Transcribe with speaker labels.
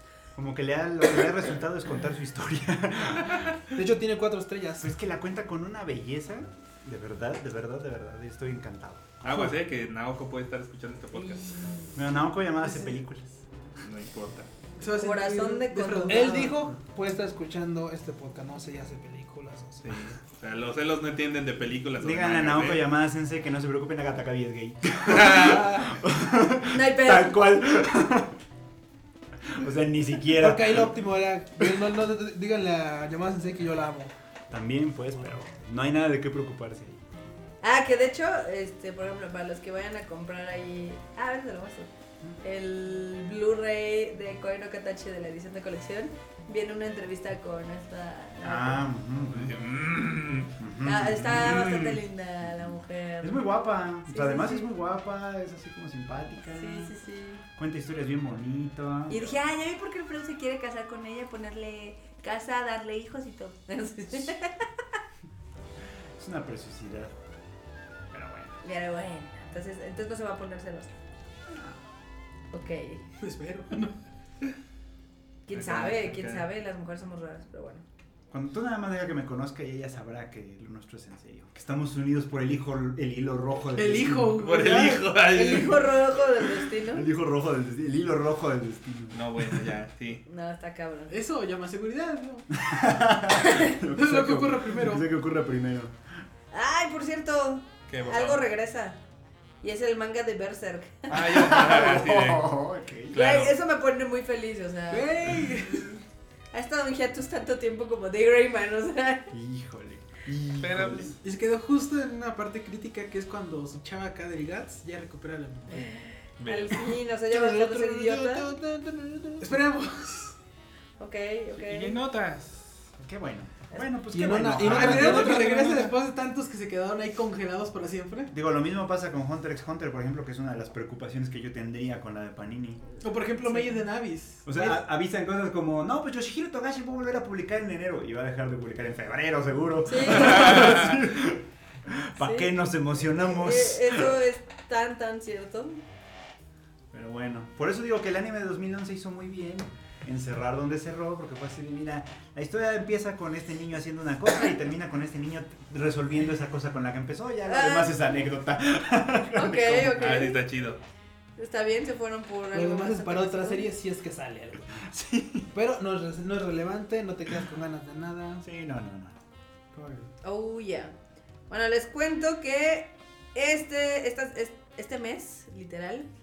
Speaker 1: Como que le ha, lo que le ha resultado es contar su historia.
Speaker 2: De hecho, tiene cuatro estrellas.
Speaker 1: Pero es que la cuenta con una belleza. De verdad, de verdad, de verdad. Estoy encantado.
Speaker 3: Aguas, eh, que Naoko puede estar escuchando este podcast.
Speaker 1: Bueno, Naoko llamada hace películas.
Speaker 3: No importa.
Speaker 4: Se va a sentir
Speaker 5: Corazón de
Speaker 4: defraudado.
Speaker 5: condón.
Speaker 2: Él dijo, puede estar escuchando este podcast, no sé, ya hace películas, o sea.
Speaker 3: O sea, los celos no entienden de películas. o de
Speaker 1: Díganle a
Speaker 3: mangas,
Speaker 1: Naoko
Speaker 3: eh.
Speaker 1: llamada Sensei que no se preocupen, Agatakabi es gay.
Speaker 5: No hay
Speaker 1: Tal
Speaker 5: pedo.
Speaker 1: cual. o sea, ni siquiera.
Speaker 2: Porque ahí lo óptimo era, no, no, no, díganle a Yamada Sensei que yo la amo.
Speaker 1: También, pues, pero no hay nada de qué preocuparse ahí.
Speaker 5: Ah, que de hecho, este, por ejemplo, para los que vayan a comprar ahí. Ah, a ver, se lo paso. El Blu-ray de Koiro Katachi de la edición de colección. Viene una entrevista con esta.
Speaker 1: Ah,
Speaker 3: Dije, "Mm".
Speaker 1: ujú, ujú.
Speaker 5: Ah, está
Speaker 3: Mm.
Speaker 5: bastante linda la mujer.
Speaker 1: Es muy guapa. O
Speaker 5: Sí, sí,
Speaker 1: sea, además
Speaker 5: sí.
Speaker 1: es muy guapa, es así como simpática.
Speaker 5: Sí, sí, sí.
Speaker 1: Cuenta historias bien bonito.
Speaker 5: Y dije, ah, ya vi por qué el Freud se quiere casar con ella, ponerle casa, darle hijos y todo.
Speaker 1: Es una preciosidad. Pero bueno.
Speaker 5: Pero bueno, entonces, entonces no se va a poner celosa. Ok.
Speaker 4: Espero.
Speaker 5: ¿Quién
Speaker 1: Acá,
Speaker 5: sabe?
Speaker 1: acá.
Speaker 5: ¿Quién sabe? Las mujeres somos raras, pero bueno.
Speaker 1: Cuando tú nada más deja que me conozca y ella sabrá que lo nuestro es en serio. Que estamos unidos por el hijo, el hilo rojo del
Speaker 4: El
Speaker 1: destino.
Speaker 4: hijo.
Speaker 3: Por el hijo. ay.
Speaker 5: El hijo rojo del destino.
Speaker 1: El hijo rojo del destino. El hilo rojo del destino.
Speaker 3: No, bueno, ya, sí.
Speaker 5: No, está cabrón.
Speaker 4: Eso llama seguridad, ¿no?
Speaker 1: Lo
Speaker 4: Es lo
Speaker 1: sea
Speaker 4: que ocurra primero.
Speaker 1: Lo que sea que ocurra primero.
Speaker 5: Ay, por cierto,
Speaker 3: ¿Qué, papá?
Speaker 5: algo regresa. Y es el manga de Berserk.
Speaker 3: Ah, yo estaba así de-
Speaker 1: Oh, ok.
Speaker 3: Claro. ¿Eh?
Speaker 5: Güey, Eso me pone muy feliz, o sea.
Speaker 4: Güey.
Speaker 5: Ha estado en hiatus tanto tiempo como The Greyman, o sea.
Speaker 1: Híjole.
Speaker 3: Pero,
Speaker 1: híjole.
Speaker 3: pues,
Speaker 4: Y se quedó justo en una parte crítica que es cuando su chava acá del Gats ya recupera la memoria.
Speaker 3: me-
Speaker 5: Al fin, o sea, ya me a ser idiota.
Speaker 4: Esperamos.
Speaker 5: Ok,
Speaker 3: Y
Speaker 5: ok.
Speaker 3: notas.
Speaker 1: Qué bueno. Bueno, pues
Speaker 2: Y
Speaker 1: qué
Speaker 2: en
Speaker 1: bueno.
Speaker 2: una- y en
Speaker 1: Ajá.
Speaker 2: otra-
Speaker 4: Admirando
Speaker 2: no, no,
Speaker 4: Ah, que
Speaker 2: no,
Speaker 4: regrese
Speaker 2: no, no.
Speaker 4: después de tantos que se quedaron ahí congelados para siempre.
Speaker 1: Digo, lo mismo pasa con Hunter x Hunter, por ejemplo, que es una de las preocupaciones que yo tendría con la de Panini.
Speaker 4: O por ejemplo, Mayen de Navis. ¿Eh?
Speaker 1: O sea, ah. a- avisan cosas como, no, pues Yoshihiro Togashi va a volver a publicar en enero y va a dejar de publicar en febrero, seguro.
Speaker 5: Sí.
Speaker 1: ¿Para
Speaker 5: Sí.
Speaker 1: qué nos emocionamos?
Speaker 5: Eh, Eso es tan, tan cierto.
Speaker 1: Pero bueno, por eso digo que el anime de 2011 hizo muy bien en cerrar donde cerró, porque fue así de, mira, la historia empieza con este niño haciendo una cosa y termina con este niño t- resolviendo esa cosa con la que empezó, ya lo
Speaker 5: Ah.
Speaker 1: demás es anécdota.
Speaker 5: Ok,
Speaker 3: Ah, sí,
Speaker 5: ok.
Speaker 3: está chido.
Speaker 5: Está bien, se fueron por
Speaker 2: Lo demás es
Speaker 5: más
Speaker 2: para otra
Speaker 5: atrás, ¿no?
Speaker 2: serie si es que sale algo. Pero no es, no es relevante, no te quedas con ganas de nada.
Speaker 1: Sí, no, no, no.
Speaker 5: Oh, yeah. Bueno, les cuento que este, estas- es- este mes, literal,